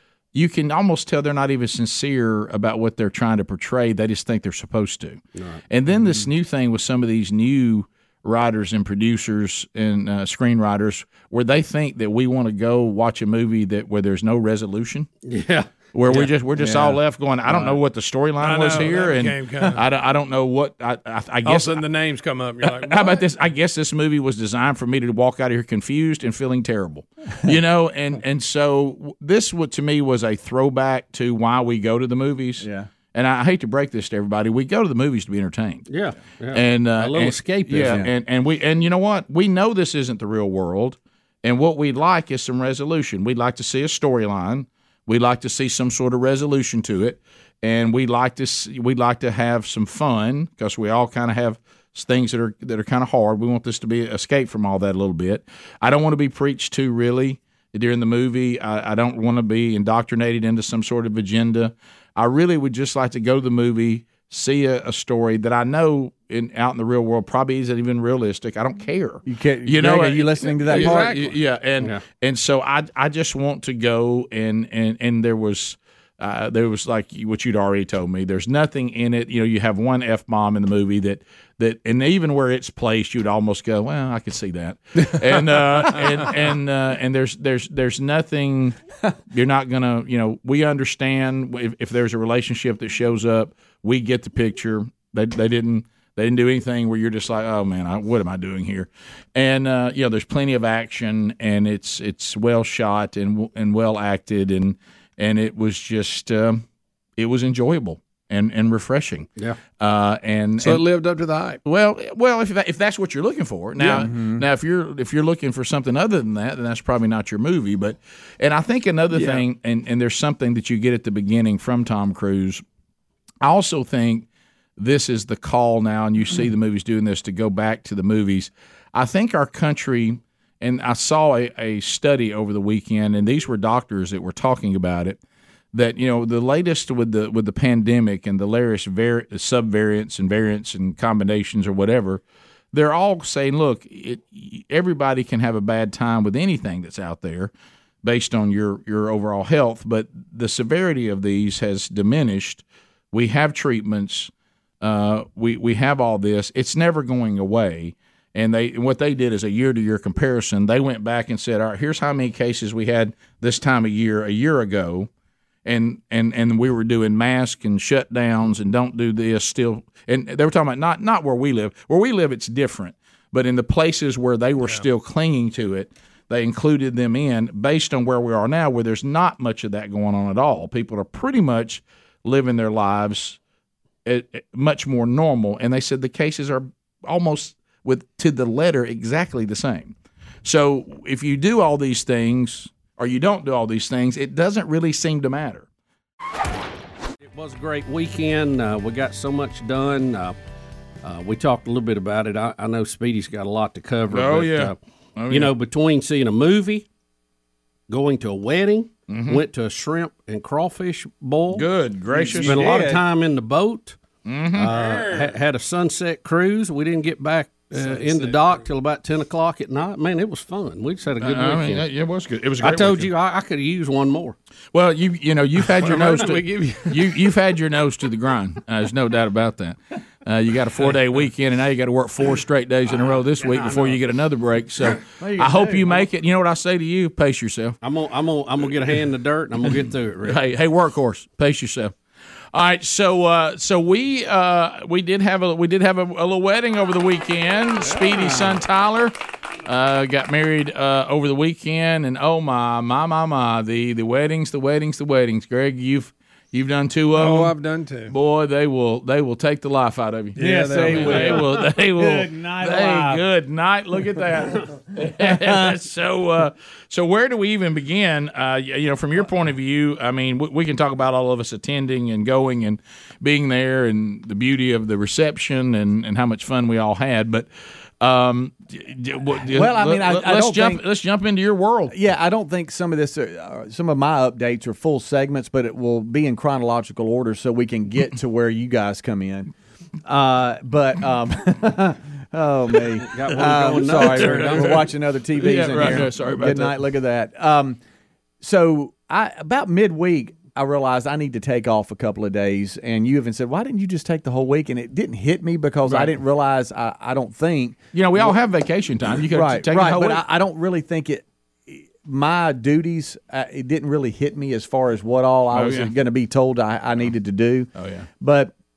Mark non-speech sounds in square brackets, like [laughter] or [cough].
you can almost tell they're not even sincere about what they're trying to portray. They just think they're supposed to. And then this new thing with some of these new writers and producers and uh, screenwriters where they think that we want to go watch a movie that where there's no resolution. Yeah. Where we just we're just Yeah. all left going. I don't know what the storyline was here, and I, don't, I don't know what I I, I All of a guess. sudden, the names come up. You're like, [laughs] How about this? I guess this movie was designed for me to walk out of here confused and feeling terrible, you know. [laughs] And and so this, what to me was a throwback to why we go to the movies. Yeah. And I hate to break this to everybody, we go to the movies to be entertained. Yeah, yeah. and uh, a little and- escapism. Yeah, and and we and you know what? We know this isn't the real world, and what we'd like is some resolution. We'd like to see a storyline. We'd like to see some sort of resolution to it, and we'd like to see, we'd like to have some fun because we all kind of have things that are that are kind of hard. We want this to be escape from all that a little bit. I don't want to be preached to really during the movie. I, I don't want to be indoctrinated into some sort of agenda. I really would just like to go to the movie, see a, a story that I know in out in the real world probably isn't even realistic. I don't care. You can't. You know, Greg, are you listening to that part? Exactly. Yeah, and and so I I just want to go and and and there was. Uh, there was like what you'd already told me. There's nothing in it. You know, you have one f bomb in the movie that that, and even where it's placed, you'd almost go, "Well, I could see that." [laughs] and uh, and and uh, and there's there's there's nothing. You're not gonna. You know, we understand if, if there's a relationship that shows up, we get the picture. They they didn't they didn't do anything where you're just like, oh man, I, what am I doing here? And uh, you know, there's plenty of action, and it's it's well shot and and well acted, and and it was just um, it was enjoyable and and refreshing. Yeah. Uh, and So it lived up to the hype. well, well, if that, if that's what you're looking for now, now if you're if you're looking for something other than that, then that's probably not your movie. But and I think another thing, and and there's something that you get at the beginning from Tom Cruise. I also think this is the call now, and you see the movies doing this to go back to the movies. I think our country, and I saw a, a study over the weekend, and these were doctors that were talking about it. That you know the latest with the with the pandemic and the various vari- subvariants and variants and combinations or whatever, they're all saying, look, it, everybody can have a bad time with anything that's out there based on your your overall health, but the severity of these has diminished. We have treatments. Uh, we we have all this. It's never going away. And they what they did is a year to year comparison. They went back and said, all right, here's how many cases we had this time of year a year ago, and and and we were doing mask and shutdowns and don't do this still. And they were talking about not not where we live. Where we live, it's different. But in the places where they were still clinging to it, they included them in based on where we are now, where there's not much of that going on at all. People are pretty much living their lives it, it- much more normal, and they said the cases are almost with to the letter exactly the same. So if you do all these things or you don't do all these things, it doesn't really seem to matter. It was a great weekend. Uh, we got so much done. Uh, uh, we talked a little bit about it. I, I know Speedy's got a lot to cover. Oh, but, yeah. Uh, Oh, you yeah. know, between seeing a movie, going to a wedding, Mm-hmm. went to a shrimp and crawfish bowl. Good gracious! Spent a lot of time in the boat. Mm-hmm. Uh, ha- had a sunset cruise. We didn't get back uh, in the dock till about ten o'clock at night. Man, it was fun. We just had a good I weekend. mean, it was good. It was. I told weekend. you I, I could use one more. Well, you you know you've had [laughs] your nose to give you- [laughs] you you've had your nose to the grind. Uh, there's no doubt about that. Uh, you got a four day [laughs] weekend, and now you got to work four straight days in a row this week before you get another break. So I hope you make it. You know what I say to you? Pace yourself. I'm gonna, I'm gonna, I'm gonna get a hand in the dirt and I'm gonna get through it. Rick. Hey, hey, workhorse, pace yourself. All right, so uh, so we uh, we did have a we did have a, a little wedding over the weekend. Speedy son Tyler uh, got married uh, over the weekend, and oh my my my my the the weddings the weddings the weddings. Greg, you've you've done two of Oh, them. I've done two. Boy, they will they will take the life out of you. Yes, they will. They will. They will. Good night, They, life. good night. Look at that. [laughs] so, uh, so where do we even begin? Uh, you know, from your point of view, I mean, we, we can talk about all of us attending and going and being there, and the beauty of the reception and, and how much fun we all had. But, um, d- d- what- Well, I mean, I- I let's don't jump. think- let's jump into your world. Yeah, I don't think some of this, uh, some of my updates are full segments, but it will be in chronological order so we can get to where you guys come in. Uh, but um, [laughs] oh me, Got one going sorry, nuts we're, we're watching other TVs Yeah, in right, here. yeah, sorry about Good that. night. Look at that. Um, so I about midweek. I realized I need to take off a couple of days, and you even said, "Why didn't you just take the whole week?" And it didn't hit me because I didn't realize. I, I don't think You know, we all have vacation time. You could right, take right. But week. I, I don't really think it. my duties, uh, it didn't really hit me as far as what all I Oh, was yeah. going to be told I, I needed to do. Oh, yeah. But